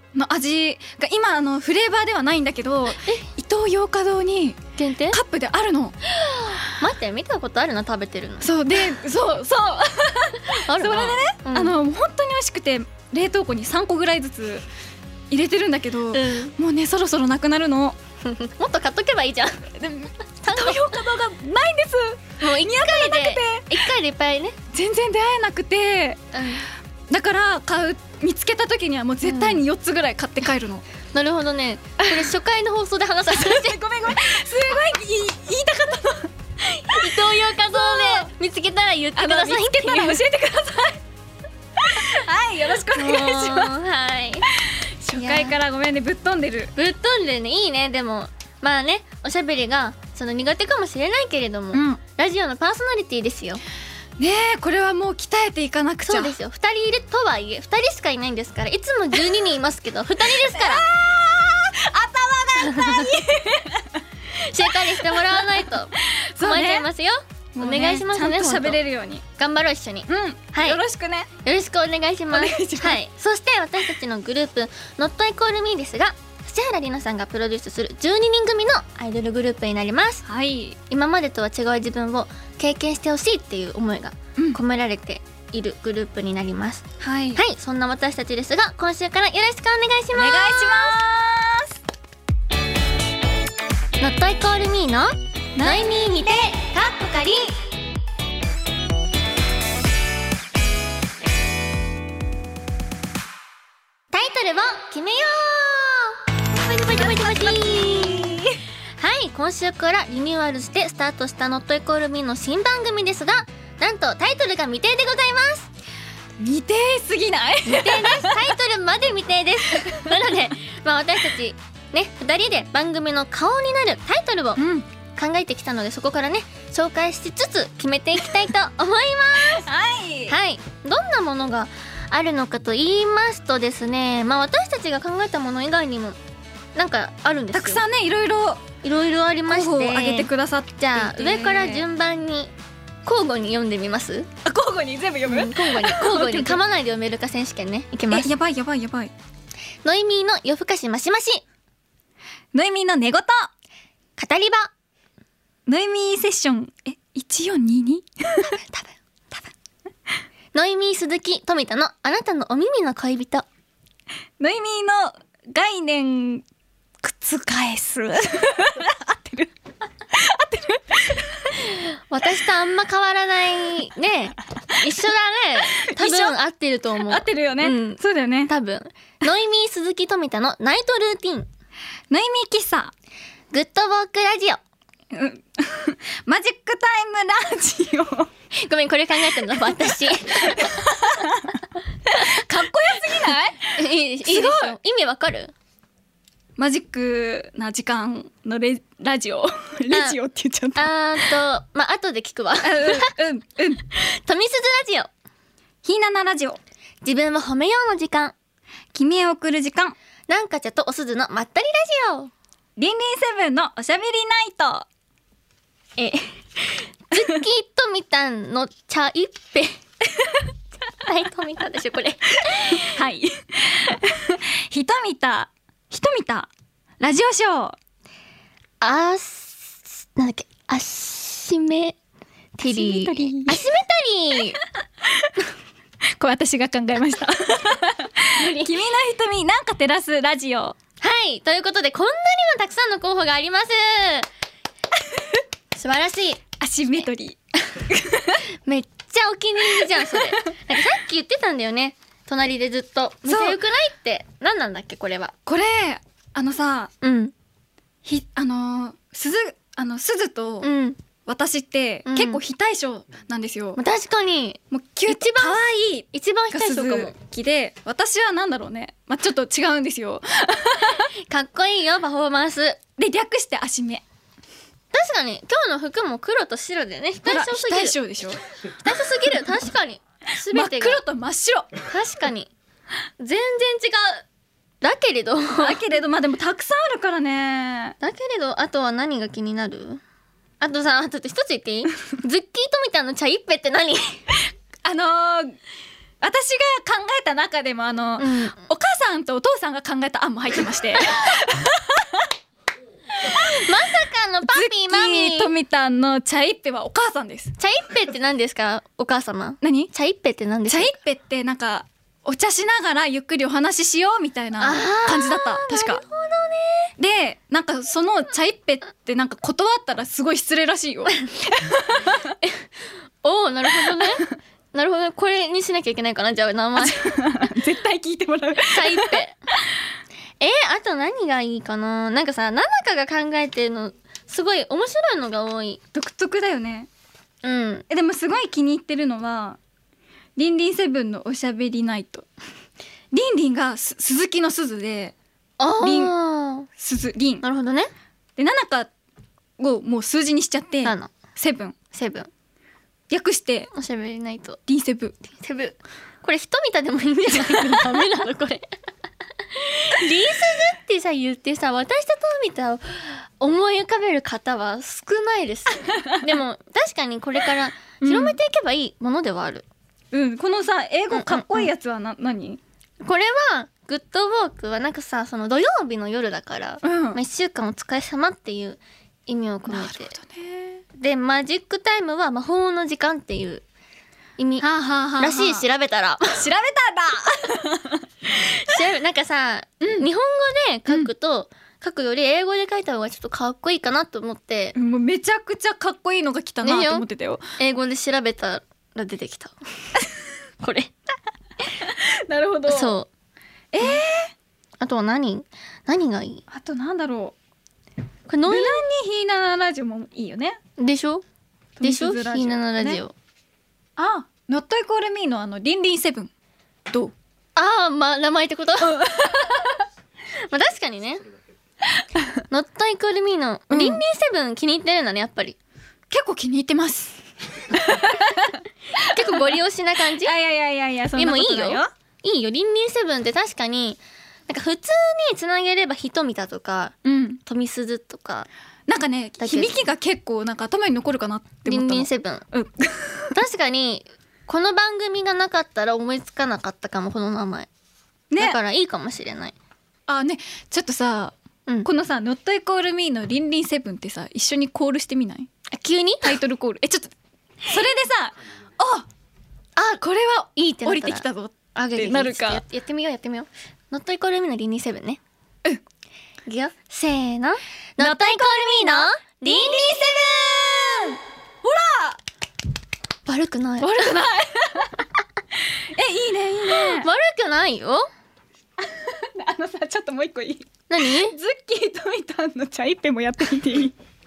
うの味が今あのフレーバーではないんだけど伊東洋華堂に限定カップであるの待って見たことあるな食べてる のそう でそうそう、あるそれでね、うんあの本当に美味しくて冷凍庫に3個ぐらいずつ入れてるんだけど、うんもうねそろそろなくなるの もっと買っとけばいいじゃんでも東洋華堂がないんですもう一回で一回でいっぱいね全然出会えなくてだから買う見つけた時にはもう絶対に4つぐらい買って帰 るの、なるほどねこれ初回の放送で話させ てごめんごめん すごい言い言いたかったの伊藤洋華堂で見つけたら言ってください見つけたら教えてください はいよろしくお願い しますすはいす初回からごめんねぶっ飛んでるぶっ飛んでるねいいねでもまあねおしゃべりがその苦手かもしれないけれども、んラジオのパーソナリティですよねえこれはもう鍛えていかなくちそゃうですよ2人いるとはいえ2人しかいないんですからいつも12人いますけど2 人ですから頭が痛いしっかりしてもらわないと そう困っねちゃいますよ、おもうね願いしますねちゃんと喋ほんれとるように頑張ろう一緒にうんはいよろしくねよろしくお願いしますお願いしますはい、そして私たちのグループ「Not Equal Me」ですが指原莉乃さんがプロデュースする12人組のアイドルグループになりますはい今までとは違う自分を経験してほしいっていう思いがうん込められているグループになります、はいはいそんな私たちですが今週からよろしくお願いしおます願いしま「す Not Equal Me」の「ノイミーにてカッコカリン」タイトルを決めようはい今週からリニューアルしてスタートした「Not Equal Me」の新番組ですがなんとタイトルが未定でございます似てすぎない未定ですタイトルまで未定です なので、まあ、私たちね2人で番組の顔になるタイトルを考んえてきたのでそこからね紹介しつつ決めていきたいと思いまはいすはいどんなものがあるのかと言いますとですねまあ私たちが考えたもの以外にもなんかあるんですたよくさんねいろいろいろいろありま候して補を挙げてくださっていてじゃあ上から順番に交互に読んでみます、あ交互に全部読む、うん交 互に交互に噛まないで読めるか選手権ねいきまえすやばいやばいやばいノイミーの夜更かしマシマシノイミーの寝言語り場ノイミーセッションえ一四二二多分多分ノイミー鈴木富田のあなたのお耳の恋人ノイミーの概念覆 す合ってる私とあんま変わらないね一緒だね多一緒分合ってると思う合ってるよね、うんそうだよね多分ノイミー鈴木富田のナイトルーティンノイミー喫茶グッドウォークラジオうんマジックタイムラジオかっこよごめんこれ考えたの私いすぎないいいいでしょす意味わかるマジックな時間のレラジオラジオって言っちゃったあーんとまあ後で聞くわあうんうんうん富鈴ラジひーななラジオオ自分を褒めようの時間君へ送る時間なんかちゃとおすずのまったりラジオリンリンセブンのおしゃべりナイトえ、ズッキーとみたんの茶一 杯。はい、とみたんでしょ、これ。 はい。ひとみた、ひとみた、ラジオショー。あっす、なんだっけ、アシメテリー。アシメトリーアシメトリー。これ私が考えました。君の瞳なんか照らすラジ はオ。い、ということで、こんなにもたくさんの候補があります。素晴らしい。アシメトリめっちゃお気に入りじゃん、そ れ。なんかさっき言ってたんだよね。隣でずっと。そう見せよくないって。何なんだっけ、これは。これ、あのさ、うん。ひ、あのー、鈴、あの、鈴とうん。私ってうん結構非対称なんですよ。確かに、もうキュート一番可愛い一番非が対称かも鈴。木で、私はなんだろうね。まあ、ちょっと違うんですよ。かっこいいよパフォーマンスで、略してアシメ。確かに今日の服も黒と白でね非対称すぎる非対非称でしょ。対称すぎる確かに 真全ってが黒と真っ白。確かに全然違うだけれど だけれどまあでもたくさんあるからねだけれどあとは何が気になるあとさあと一つ言 っていいズッキートミタの茶一杯って何、あのー私が考えた中でもあの、うんお母さんとお父さんが考えた案も入ってましてまさかのパピーマミー富田の茶一杯はお母さんです茶一杯って何ですかお母様何茶一杯って何です茶か一杯ってなんかお茶しながらゆっくりお話ししようみたいな感じだった確かなるほどねでなんかその茶一杯ってなんか断ったらすごい失礼らしいよおおなるほどねなるほどねこれにしなきゃいけないかなじゃあ名前茶 絶対聞いてもらう一杯えー、あと何がいいかななんかさななかが考えてるのすごい面白いのが多い独特だよねうんえでもすごい気に入ってるのはリンリンセブンのおしゃべりナイトリンリンがす鈴木の鈴であリンあ鈴リンなるほどねでナナカをもう数字にしちゃってなのセブンセブン略しておしゃべりないとリンセブセブンこれ人見たでもいいんじゃない のダメなのこれリンセブンってさ言ってさ私とトミタを思い浮かべる方は少ないですよでも確かにこれから広めていけばいいものではある、うんこのさ英語かっこいいやつはな、何これはグッドウォークはなんかさその土曜日の夜だから、うんまあ、1週間お疲れ様っていう意味を込めてねでマジックタイムは魔法の時間っていう意味はあ、はあはあ、らしい調べ調べた らたんだ調べなんかさ、日本語で書くと、書くより英語で書いた方がちょっとかっこいいかなと思ってもうめちゃくちゃかっこいいのが来たなと思ってたよ英語で調べたら出てき たこれなるほどうそうえあとは何何がいいあとなんだろこれノうン無難にヒーナナラジオもいいよねでしょでしょトひミスズーななラジねオ、あノットイコールミーのあのリンリンセブンどうああまあ名前ってこと まあ確かにね「ノットイコールミーの「うんリンリンセブン」気に入ってるんだねやっぱり結構気に入ってます結構ご利用しな感いじやいやいやいやいやそんでなもこいといだよよいいよ「リンリンセブン」って確かになんか普通につなげれば「ひとみた」とかうん「とみすず」とかなんかねだけど響きが結構なんか頭に残るかなっ「てリ思ンったリのンセブンうん」 確かにこの番組がなかったら思いつかなかったかもこの名前、だねからいいかもしれない、あねちょっとさうん、このさ「ノットイコールミーのリンリンセブンってさ一緒にコールしてみないあ急にタイトルコールえちょっとそれで さああこれはいいってな降ったりらてきたぞあげってなるかややってみようやってみようノットイコールミーのリンリンセブンねうんいくよせーのノットイコールミーのリンリンセブンほら悪くない悪悪く ないえいいねいいねくないよあのさちょっともう一個いい何ズッキーとみたんの茶一杯もやってみていい